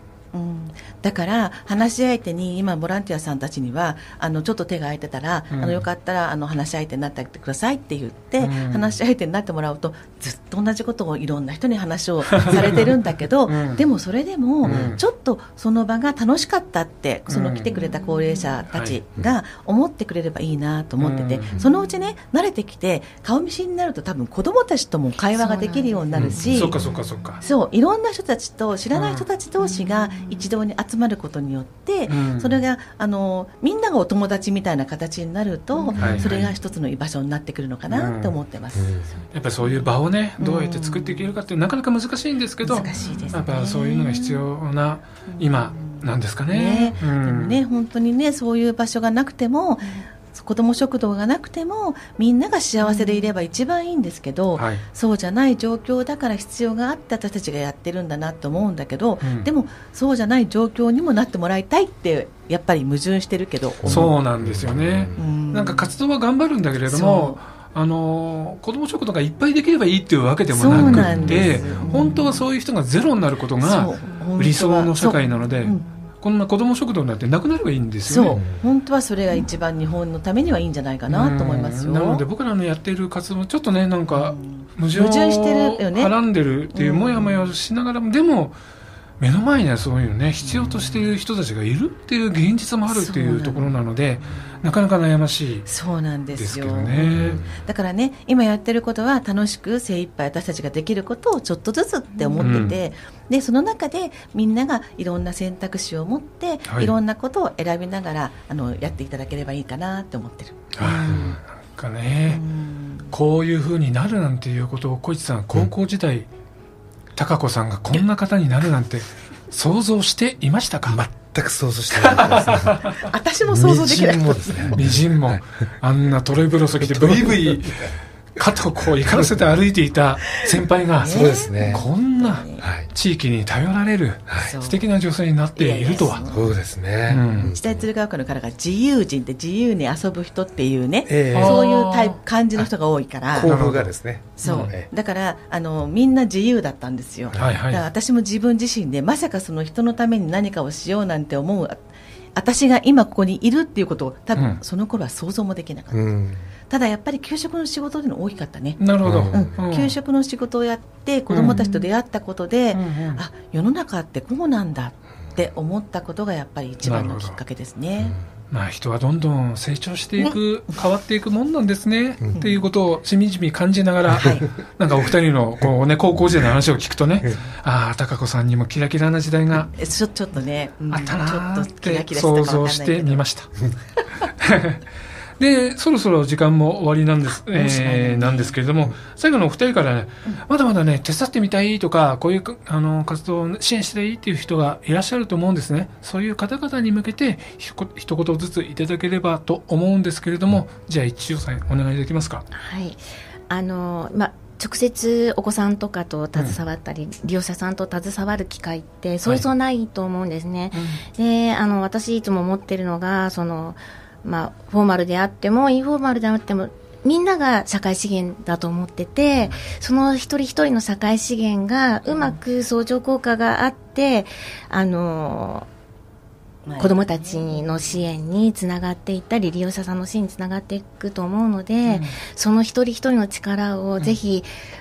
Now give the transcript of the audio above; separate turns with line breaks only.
うん、だから話し相手に今ボランティアさんたちにはあのちょっと手が空いてたら、
うん
あのよかったらあの話し相手になってくださいって言って、
うん
話し相手になってもらうとずっと同じことをいろんな人に話をされてるんだけど、
うん
でもそれでも
うん
ちょっとその場が楽しかったってその来てくれた高齢者たちが思ってくれればいいなと思ってて、
うん
そのうちね慣れてきて顔見知りになると多分子どもたちとも会話ができるようになるし。
そっかそっかそっか。
そういろんな人たちと知らない人たち同士が一堂に集まることによって、
うん
それがあのみんながお友達みたいな形になると、
はい
それが一つの居場所になってくるのかなって思ってます。
やっぱりそういう場をね、どうやって作っていけるかってなかなか難しいんですけど、
難しいですね
やっぱそういうのが必要な今なんですか
ね。
ねう
で
ん
もね、本当にねそういう場所がなくても、子ども食堂がなくてもみんなが幸せでいれば一番いいんですけど、
はい。
そうじゃない状況だから必要があって私たちがやってるんだなと思うんだけど、
うん
でもそうじゃない状況にもなってもらいたいってやっぱり矛盾してるけど
そうなんですよね。
うん
なんか活動は頑張るんだけれども
そ、
あのー子ども食堂がいっぱいできればいいっていうわけでも
そう
な
な
く
ん
て
です
本当はそういう人がゼロになること
そう
が
本当は
理想の社会なの
そ
で、
ううん
こんな子ども食堂なんてなくなればいいんですよね。
そう本当はそれが一番日本のためにはいいんじゃないかなと思いますよ。
うんなので僕らのやっている活動もちょっとねなんか矛盾を
矛盾してるよね
はらんでるっていう
うん
もやもやをしながらもでも目の前にはそういうね必要としている人たちがいるっていう現実もあるってい
そうな
う
の
ところなのでなかなか悩ましい
そうなんで
ですす
よ
けどね。
だからね今やってることは楽しく精一杯私たちができることをちょっとずつって思ってて、でその中でみんながいろんな選択肢を持って、
はい
い、ろんなことを選びながらあのやっていただければいいかなって思ってる。
あーなんかねこういうふうになるなんていうことを小市さん高校時代高子さんがこんな方になるなんて想像していましたか
全く想像してなかったですね
私も想像できない
みじんもですね
みじんも、あんなトレブロソ着てブイブイ肩をこういからせて歩いていた先輩が、
そうですね
こんな
はい
地域に頼られる
そう
素敵な女性になっていると
い
は
やい。
そうですね
うん
うん
時代鶴ヶ丘のからが自由人って自由に遊ぶ人っていうね、
ええ
そういうタイプ感じの人が多いから
興奮がですね
そう
ええ
だからあのみんな自由だったんですよ、
はいは
だから
い。
私も自分自身でまさかその人のために何かをしようなんて思うあ私が今ここにいるっていうことを多
う
分
ん
その頃は想像もできなかった、
うん
ただやっぱり給食の仕事というのは大きかったね、
なるほど。
うん
うん給食の仕事をやって子どもたちと出会ったことで、
うんうんうん
あ世の中ってこうなんだって思ったことがやっぱり一番のきっかけですね。
まあ、人はどんどん成長していく、変わっていくもんなんですね、っていうことをしみじみ感じながら、なんかお二人のこう、ね、高校時代の話を聞くとね、ああ、貴子さんにもキラキラな時代が
え ちょちょっとね、うん
あったな
ちょ
ー
っ
っ
とキラキラしたか
て想
わかん
像
ない
し
けど
てみました。で、そろそろ時間も終わりなんです、えーなんですけれども、最後のお二人からね、まだまだね、手伝ってみたいとか、こういうかあの活動を支援したいっていう人がいらっしゃると思うんですね。そういう方々に向けて、ひこ一言ずついただければと思うんですけれども、じゃあ一応さんお願いできますか。
はい、あのまあ直接お子さんとかと携わったり、利用者さんと携わる機会ってそうそうないと思うんですね、であの私いつも思ってるのがその、まあ、フォーマルであってもインフォーマルであってもみんなが社会資源だと思ってて、その一人一人の社会資源がうまく相乗効果があって、あ
は
の
い
子どもたちの支援につながっていったり利用者さんの支援につながっていくと思うので、その一人一人の力をぜひ